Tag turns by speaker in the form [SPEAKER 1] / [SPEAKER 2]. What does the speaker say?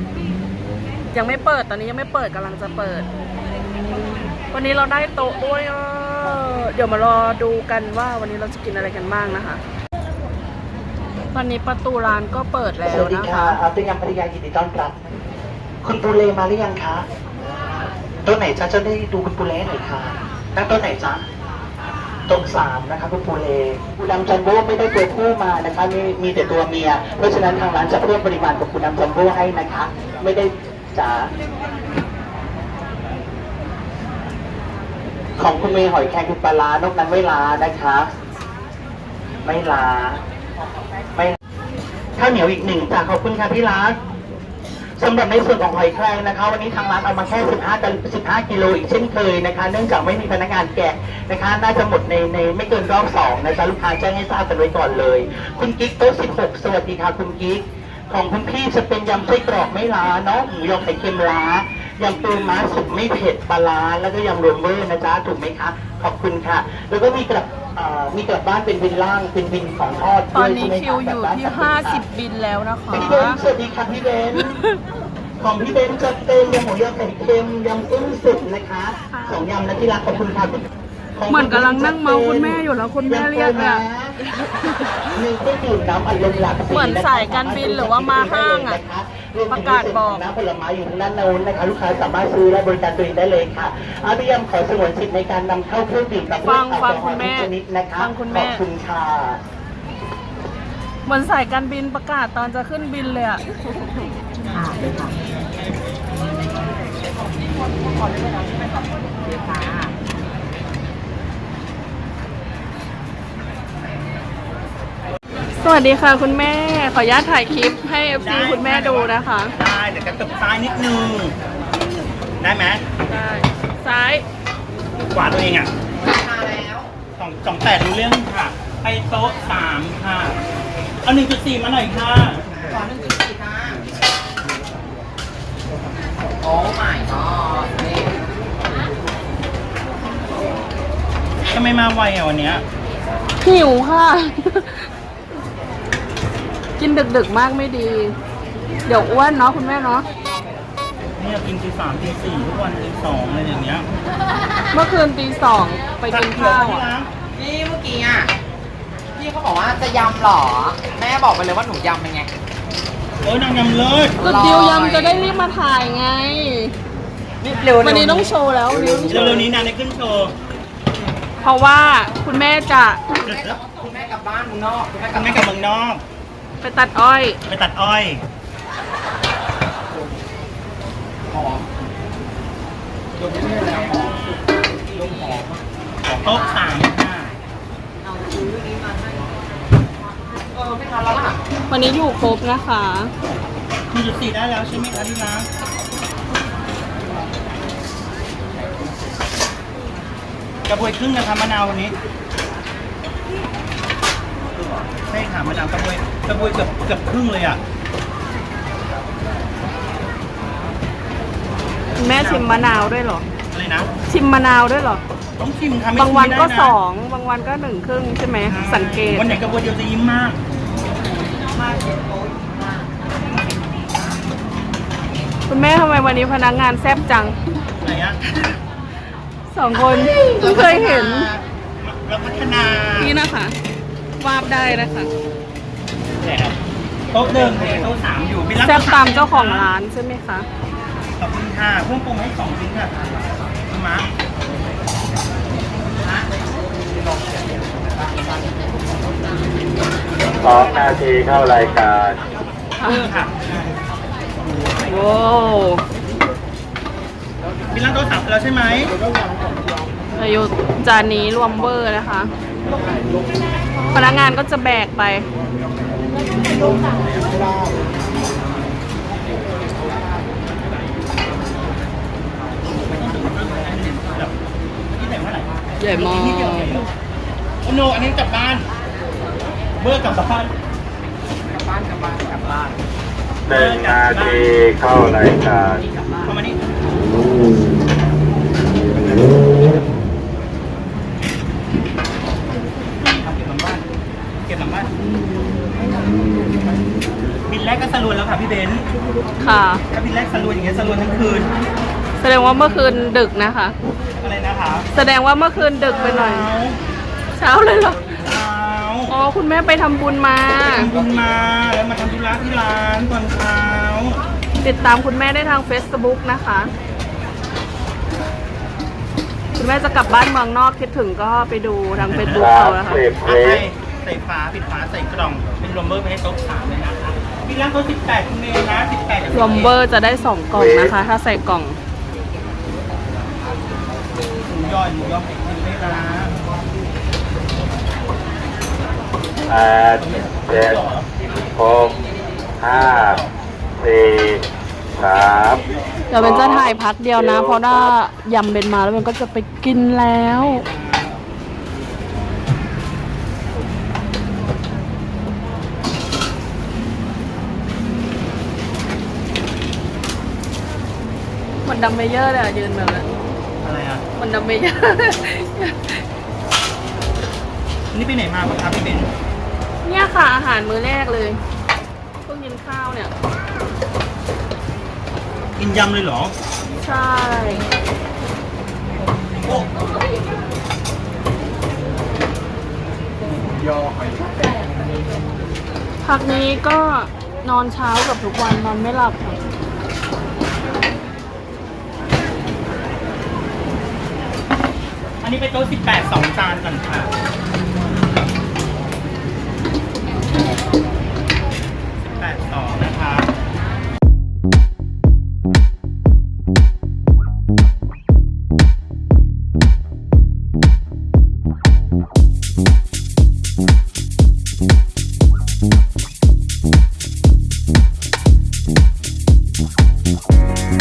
[SPEAKER 1] ยังไม่เปิดตอนนี้ยังไม่เปิดกำลังจะเปิด วันนี้เราได้โต๊ะด้วยเดี๋ยวมารอดูกันว่าวันนี้เราจะกินอะไรกันบ้างนะคะตอนนี้ประตูร้านก็เปิดแล้
[SPEAKER 2] ส
[SPEAKER 1] วั
[SPEAKER 2] สดี
[SPEAKER 1] นะ
[SPEAKER 2] ค่ะ
[SPEAKER 1] คะ
[SPEAKER 2] อัพยามภรรยายินดีต้อนรับ คุณปูเลมาหรือยังคะโต๊ะไหนจ๊ะจะได้ดูคุณปูเลหน่อยค่ะนั่งโต๊ะไหนจ๊ะ ตรงสามนะคะคุณปูเลปูดำจัมโบ้ไม่ได้ตัวผู้มานะคะมีมีแต่ตัวเมีย เพราะฉะนั้นทางร้านจะเพิ่มปริมาณของปูดำจัมโบ้ให้นะคะ ไม่ได้จ๋าของคุณเมย์หอยแครงคุณปลาร้านอกนั้นไม่ลานะคะ ไม่ลา ไม่ข้าวเหนียวอีกหนึ่งจ้ะขอบคุณค่ะพี่รัก สำหรับในส่วนของหอยแครงนะคะ วันนี้ทางร้านเอามาแค่ 15กัน15 กิโลอีกเช่นเคยนะคะ เนื่องจากไม่มีพนักงานแกะนะคะ น่าจะหมดในในไม่เกินรอบสองนะจ๊ะลูกค้าแจ้งให้ทราบกันไว้ก่อนเลย คุณกิ๊กโต๊ะ16 สวัสดีค่ะคุณกิ๊กของคุณพี่จะเป็นยำไส้กรอกไม่ล้าเนาะหมูยอไข่เค็มล้ายำปูม้าสุกไม่เผ็ดปลาร้าแล้วก็ยำรวมเวอร์นะจ๊ะถูกไหมคะขอบคุณค่ะ แล้วก็มีกลั บเอ่อมีกลับบ้านเป็นวินล่างเป็นวินของทอด
[SPEAKER 1] ตอน
[SPEAKER 2] ด้วย
[SPEAKER 1] นี้
[SPEAKER 2] ใช่ไหม
[SPEAKER 1] คิว
[SPEAKER 2] คะ
[SPEAKER 1] อยู่
[SPEAKER 2] กลับบ้าน
[SPEAKER 1] ที่
[SPEAKER 2] กลับบ้านค่ะ
[SPEAKER 1] 50 บินแล้วนะคะ
[SPEAKER 2] พี่เบนสวัสดีค่ะพี่เบนของพี่เบนจะเป็นยำหมูยอไข่เค็มยำกุ้งสุกนะคะสองยำนะที่รักขอบคุณค่ะของ
[SPEAKER 1] เหมือนกำลังนั่งเมาคุณแม่อยู่แล้วคุณแม่เรียก
[SPEAKER 2] นะ
[SPEAKER 1] อะ
[SPEAKER 2] มีเครื่องดื่มน้ำอัดลมหลากสี
[SPEAKER 1] เหมือนสายการบินหรือว่ามาห้างอะ
[SPEAKER 2] รวมถึง
[SPEAKER 1] ประกาศบอก
[SPEAKER 2] น้ำผลไม้อยู่ทางด้านโน้นนะคะลูกค้าสามารถซื้อและบริการตัวเองได้เลยค่ะอาพี่ยำขอสงวนสิทธิ์ในการนำเข้าเครื่องดื่มกับ
[SPEAKER 1] ฟัง
[SPEAKER 2] แอลก
[SPEAKER 1] ฟั
[SPEAKER 2] องฮอ
[SPEAKER 1] คุณ
[SPEAKER 2] ล์
[SPEAKER 1] แม่
[SPEAKER 2] ทุกชนิดนะคะ
[SPEAKER 1] ฟังคุณแม่
[SPEAKER 2] ขอบคุณค่ะ
[SPEAKER 1] เหมือนสายการบินประกาศตอนจะขึ้นบินเลยอะ สวัสดีค่ะคุณแม่ ขออนุญาตถ่ายคลิปให้ FC คุณแม่ดูนะคะ
[SPEAKER 3] ได้แต่กระตุกซ้ายนิดนึง ได้ไหม
[SPEAKER 1] ได้ซ้าย
[SPEAKER 3] ขวาตัวเองอะสองสองแปดรู้เรื่องค่ะ ไปโต๊ะสามค่ะ เอาหนึ่งจุดสี่มาหน่อยค่ะ
[SPEAKER 4] ขอหนึ่งจุดสี่ค่ะโอ้ my god นี่
[SPEAKER 3] ทำไมมาไวอะวันเนี้ย
[SPEAKER 1] หิวค่ะ กินดึกๆมากไม่ดี เดี๋ยวอ้วนเนาะคุณแม่เนาะ
[SPEAKER 3] เนี่ยกินตีสามตีสี่ทุกวันตีสองอะไรอย่างเงี้ย
[SPEAKER 1] เมื่อคืนตีสองไปกินข้าว
[SPEAKER 3] ที่
[SPEAKER 1] อะ
[SPEAKER 3] ร้าน
[SPEAKER 4] นี่เมื่อกี้อะพี่เขาบอกว่าจะยำเหรอ แม่บอกไปเลยว่าหนูยำเป็นไง
[SPEAKER 3] โอ้ยนางยำเลิศ
[SPEAKER 1] ก็ดิวยำจะได้รีบมาถ่ายไง
[SPEAKER 4] รีบเร็วๆ
[SPEAKER 1] วันนี้ต้องโชว์แล้ววันนี้ต้องโชว์
[SPEAKER 3] เร็วๆนี้นางได้ขึ้นโชว์
[SPEAKER 1] เพราะว่าคุณแม่จะ
[SPEAKER 4] คุณแม่กลับบ้านคุณนอกคุณแม่ก
[SPEAKER 3] ทำ
[SPEAKER 4] ลับ
[SPEAKER 3] ไมกับเมืองนอก
[SPEAKER 1] ไปตัดอ้อย
[SPEAKER 3] ไปตัดอ้อย
[SPEAKER 4] หอมลงนี่แล้วหอมลงหอม
[SPEAKER 3] โต๊ะสามค่ะ
[SPEAKER 4] เอาซื้อนี้มาให้เออไม่ทันแล้วล่ะ
[SPEAKER 1] วันนี้อยู่ครบนะคะ
[SPEAKER 3] หนึ่งจุดสี่ได้แล้วใช่ไหมคะที่ร้านกระบวยครึ่งนะคะมะนาววันนี้ใช่ค่ะมะนาวกระบวยกระบวยเกือบเกือบครึ่งเลยอะ
[SPEAKER 1] คุณแม่ชิมมะนาวด้วยเหรอ
[SPEAKER 3] อะไรนะ
[SPEAKER 1] ชิมมะนาวด้วยเหรอ
[SPEAKER 3] ต้องชิมค่ะไม่
[SPEAKER 1] บางวัน
[SPEAKER 3] ชิม
[SPEAKER 1] ก็
[SPEAKER 3] ไม่ได้ะ
[SPEAKER 1] สองบางวันก็หนึ่งครึ่งใช่ไหมสังเกต
[SPEAKER 3] วันไหนกระบวยเดียวจะยิ้มมาก
[SPEAKER 1] คุณแม่ทำไมวันนี้พนักงานแซ่บจัง
[SPEAKER 3] ไหนอะ
[SPEAKER 1] สองคนเพิ่งเคยเห็น
[SPEAKER 3] เราพัฒนา
[SPEAKER 1] นี่นะคะ วาบได้นะคะ
[SPEAKER 3] ไหนครับโต๊ะหนึ่งโต๊ะสามอยู่พี่รับ
[SPEAKER 1] แซ่บตามเจ้าของร้านใช่ไหมคะ
[SPEAKER 3] ขอบคุณค่ะเพิ่มปรุงให้สองชิ้นค่ะคุณม้า
[SPEAKER 5] สองนาทีเข้ารายการ
[SPEAKER 3] เออค่ะ
[SPEAKER 1] โว้
[SPEAKER 3] พี่รับโต๊ะสามไปแล้วใช่ไหม
[SPEAKER 1] อายุจานนี้รวมเบอร์นะคะ พนักงานก็จะแบกไป
[SPEAKER 3] ที่ไหนเมื่อไหร่
[SPEAKER 1] ใหญ่มาก
[SPEAKER 3] โอ้โนอันนี้กลับบ้านเบอร์กลับบ้าน
[SPEAKER 4] กลับบ้านกลับบ้านกลับบ้าน
[SPEAKER 5] หนึ่งนาทีเข้ารายการ
[SPEAKER 3] เข้ามานี่ทำเก็บบ้าน เก็บหลังบ้านบิน แรกก็สรวนแล้วค่ะพี่เบนซ์
[SPEAKER 1] ค่ะ
[SPEAKER 3] ถ้าบินแรกสรวนอย่างเงี้ยสรวนทั้งคืน
[SPEAKER 1] แสดงว่าเมื่อคืนดึกนะคะ
[SPEAKER 3] อะไรนะคะ
[SPEAKER 1] แสดงว่าเมื่อคืนดึกไปหน่อย เช้าเลยเหรอ
[SPEAKER 3] เช้า
[SPEAKER 1] อ๋อ คุณแม่ไปทำบุญมา
[SPEAKER 3] ทำบุญมา แล้วมาทำธุระที่ร้านตอนเช้า
[SPEAKER 1] ติดตามคุณแม่ได้ทาง Facebook นะคะ คุณแม่จะกลับบ้านเมืองนอกคิดถึงก็ไปดูทาง Facebook
[SPEAKER 5] สา
[SPEAKER 1] เอา
[SPEAKER 5] ม
[SPEAKER 1] นะคะ
[SPEAKER 5] สิบ
[SPEAKER 3] อะ
[SPEAKER 5] วิ
[SPEAKER 3] ใส่ใส่ฝาปิดฝาใส่กล่อง เป็นลมเบอร์ไปให้โต๊ะสามเลยนะคะ พี่ร้านโต๊ะสิบแปดคุณเมย์นะสิบแปด
[SPEAKER 1] รวมเบอร์จะได้2กล่องนะคะ ถ้าใส่กล่อง
[SPEAKER 3] หมูย่อยหมูย่อยอีกทีไม่นะ
[SPEAKER 5] แปดเจ็ดหกห้าสี่สาม
[SPEAKER 1] เดี๋ยวเป็นจะถ่ายพักเดียวนะ เพราะว่ายำเป็นมาแล้วมันก็จะไปกินแล้ว มันดำเมเยอร์เลยอะยืนแบบนั้น
[SPEAKER 3] อะไรอะ
[SPEAKER 1] มันดำเมเยอร์
[SPEAKER 3] วันนี่ไปไหนมาบ้างครับพี่เบน
[SPEAKER 1] เนี่ยค่ะ อาหารมื้อแรกเลยเพิ่งกินข้าวเนี่ย
[SPEAKER 3] กินยำเลยเหรอ
[SPEAKER 1] ใช่
[SPEAKER 3] โอ้
[SPEAKER 4] ยอหอย
[SPEAKER 1] พักนี้ก็นอนเช้ากับทุกวันนอนไม่หลับค่ะ
[SPEAKER 3] นี้เป็นโต๊ะสิบแปดสองจานก่อนค่ะ